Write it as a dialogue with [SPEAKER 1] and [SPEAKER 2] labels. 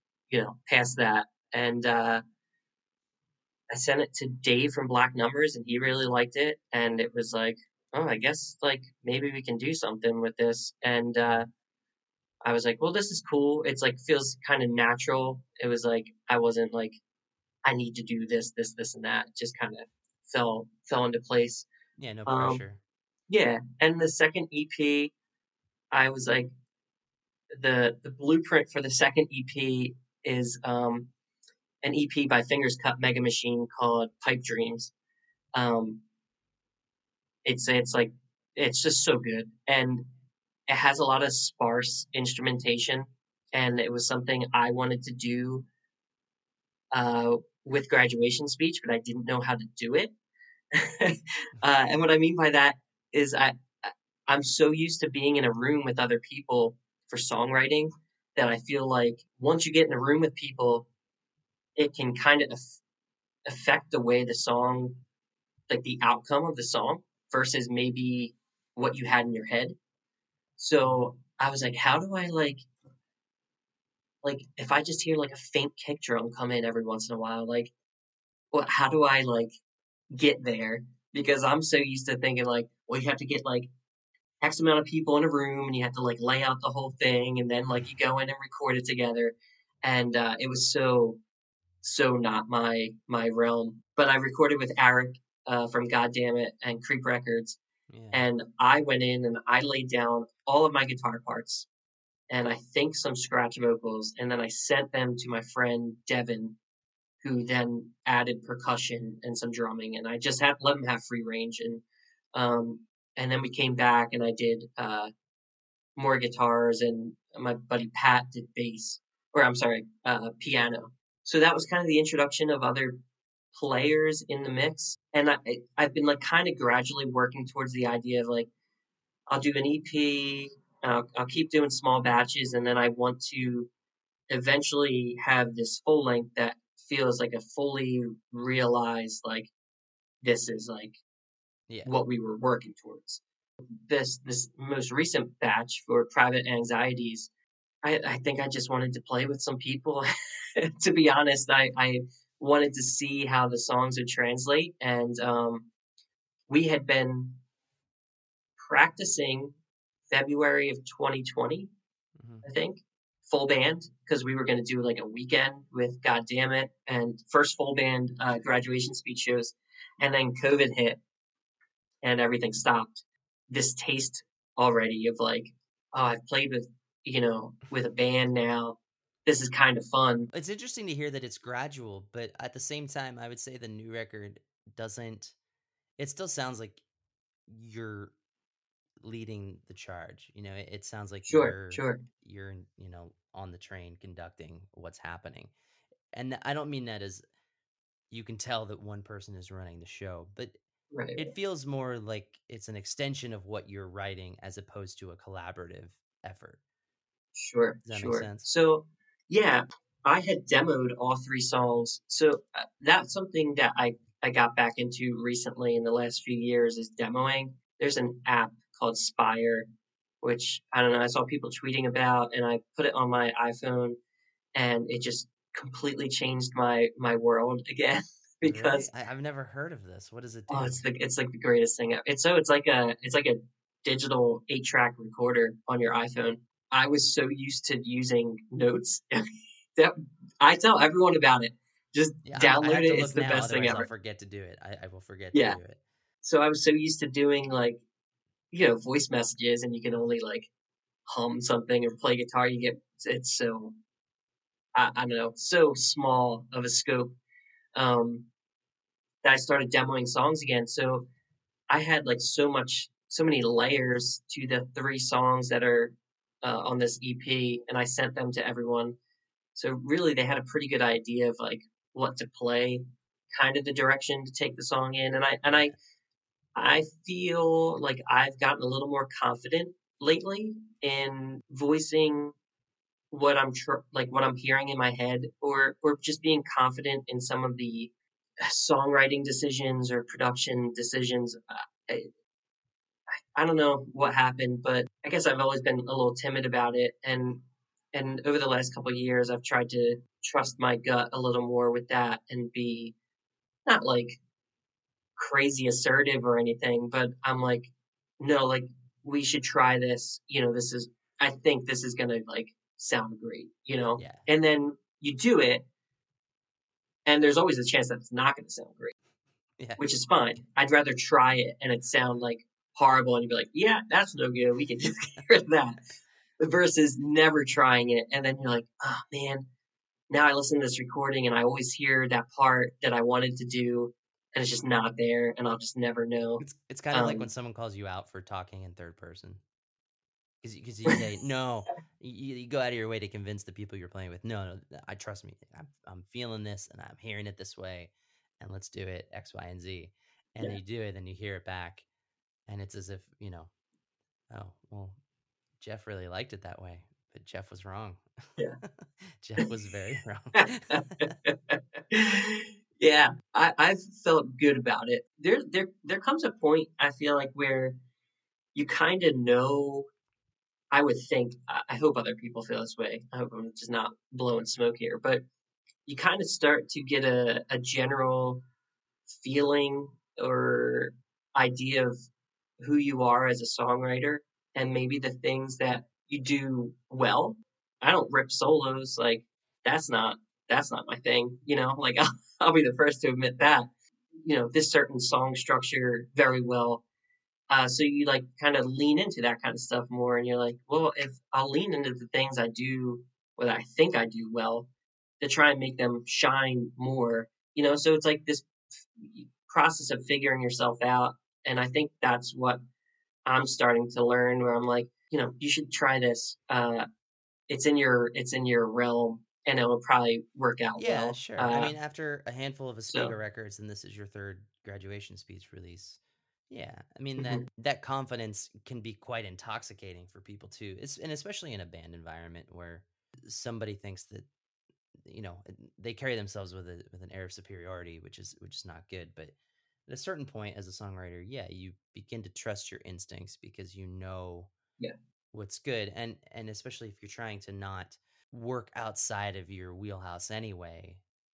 [SPEAKER 1] you know, past that. And uh, I sent it to Dave from Black Numbers, and he really liked it. And it was like, oh, I guess like maybe we can do something with this. And uh, I was like, well, this is cool. It's like feels kind of natural. It was like I wasn't like I need to do this, this, this, and that. It just kind of fell fell into place.
[SPEAKER 2] Yeah, no
[SPEAKER 1] Um,
[SPEAKER 2] pressure.
[SPEAKER 1] Yeah, and the second EP, I was like, the the blueprint for the second EP is um, an EP by Fingers Cut Mega Machine called Pipe Dreams. Um, it's it's like it's just so good, and it has a lot of sparse instrumentation, and it was something I wanted to do uh, with graduation speech, but I didn't know how to do it. uh, and what I mean by that is I I'm so used to being in a room with other people for songwriting that I feel like once you get in a room with people, it can kind of affect the way the song, like the outcome of the song, versus maybe what you had in your head. So I was like, how do I like, like if I just hear like a faint kick drum come in every once in a while, like, what? How do I like get there? Because I'm so used to thinking like, well, you have to get like X amount of people in a room and you have to like lay out the whole thing and then like you go in and record it together. And uh, it was so so not my my realm. But I recorded with Eric uh, from Goddamn It and Creep Records,
[SPEAKER 2] Yeah.
[SPEAKER 1] and I went in and I laid down all of my guitar parts and I think some scratch vocals, and then I sent them to my friend Devin, who then added percussion and some drumming, and I just had let him have free range, and um, and then we came back and I did uh, more guitars, and my buddy Pat did bass, or I'm sorry, uh, piano. So that was kind of the introduction of other players in the mix, and I I've been like kind of gradually working towards the idea of like I'll do an EP. I'll, I'll keep doing small batches, and then I want to eventually have this full length that feels like a fully realized like this is like
[SPEAKER 2] yeah.
[SPEAKER 1] what we were working towards. This this most recent batch for private anxieties, I, I think I just wanted to play with some people. to be honest, I, I wanted to see how the songs would translate, and um, we had been practicing February of 2020,
[SPEAKER 2] Mhm.
[SPEAKER 1] I think, full band because we were going to do like a weekend with God damn it and first full band uh, graduation speech shows, and then COVID hit and everything stopped. This taste already of like, oh, I've played with you know with a band now. This is kind of fun.
[SPEAKER 2] It's interesting to hear that it's gradual, but at the same time, I would say the new record doesn't. It still sounds like you're leading the charge. You know, it, it sounds like
[SPEAKER 1] Sure,
[SPEAKER 2] you're
[SPEAKER 1] sure.
[SPEAKER 2] you're you know on the train conducting what's happening, and I don't mean that as you can tell that one person is running the show, but
[SPEAKER 1] Right.
[SPEAKER 2] it feels more like it's an extension of what you're writing as opposed to a collaborative effort.
[SPEAKER 1] Sure,
[SPEAKER 2] Does that make
[SPEAKER 1] sure.
[SPEAKER 2] sense?
[SPEAKER 1] So, yeah, I had demoed all three songs. So uh, that's something that I, I got back into recently in the last few years is demoing. There's an app called Spire, which I don't know, I saw people tweeting about and I put it on my iPhone and it just completely changed my my world again because
[SPEAKER 2] really? I, have never heard of this. What does it do?
[SPEAKER 1] Oh, it's the it's like the greatest thing. It's so it's like a it's like a digital eight track recorder on your iPhone. I was so used to using notes that I tell everyone about it. Just yeah, download it. It's the now, best thing ever.
[SPEAKER 2] I'll forget to do it. I, I will forget
[SPEAKER 1] yeah.
[SPEAKER 2] to do it.
[SPEAKER 1] So I was so used to doing like, you know, voice messages, and you can only like hum something or play guitar. You get it's so I, I don't know, so small of a scope um, that I started demoing songs again. So I had like so much, so many layers to the three songs that are uh, on this EP, and I sent them to everyone. So really, they had a pretty good idea of like what to play, kind of the direction to take the song in, and I and I I feel like I've gotten a little more confident lately in voicing what I'm tr- like what I'm hearing in my head, or or just being confident in some of the songwriting decisions or production decisions. Uh, I, I don't know what happened, but I guess I've always been a little timid about it, and and over the last couple years, I've tried to trust my gut a little more with that and be not like crazy assertive or anything, but I'm like, no, like we should try this. You know, this is I think this is gonna like sound great, you know?
[SPEAKER 2] Yeah.
[SPEAKER 1] And then you do it, and there's always a chance that it's not to sound great,
[SPEAKER 2] yeah.
[SPEAKER 1] which is fine. I'd rather try it and it sound like horrible, and you'd be like, yeah, that's no good. We can just get rid of that. Versus never trying it, and then you're like, oh man, now I listen to this recording and I always hear that part that I wanted to do, and it's just not there, and I'll just never know.
[SPEAKER 2] It's, it's kind of um, like when someone calls you out for talking in third person because you say no you, you, go out of your way to convince the people you're playing with no no i trust me I'm, I'm feeling this and i'm hearing it this way and let's do it x y and z and yeah. you do it and you hear it back and it's as if you know oh well jeff really liked it that way but jeff was wrong
[SPEAKER 1] yeah
[SPEAKER 2] jeff was very wrong
[SPEAKER 1] yeah I, i've felt good about it there there there comes a point i feel like where you kind of know I would think, I hope other people feel this way. I hope I'm just not blowing smoke here, but you kind of start to get a, a general feeling or idea of who you are as a songwriter and maybe the things that you do well. I don't rip solos. Like that's not, that's not my thing, you know, like I'll, I'll be the first to admit that, you know, this certain song structure very well uh, so you like kind of lean into that kind of stuff more, and you're like, well, if I'll lean into the things I do, what I think I do well, to try and make them shine more, you know. So it's like this process of figuring yourself out, and I think that's what I'm starting to learn. Where I'm like, you know, you should try this. Uh, it's in your it's in your realm, and it will probably work out
[SPEAKER 2] yeah,
[SPEAKER 1] well.
[SPEAKER 2] sure. Uh, I mean, after a handful of Aspiga so, records, and this is your third graduation speech release yeah, I mean that mm-hmm. that confidence can be quite intoxicating for people too. It's and especially in a band environment where somebody thinks that you know they carry themselves with a with an air of superiority, which is which is not good. But at a certain point, as a songwriter, yeah, you begin to trust your instincts because you know
[SPEAKER 1] yeah
[SPEAKER 2] what's good, and and especially if you're trying to not work outside of your wheelhouse anyway.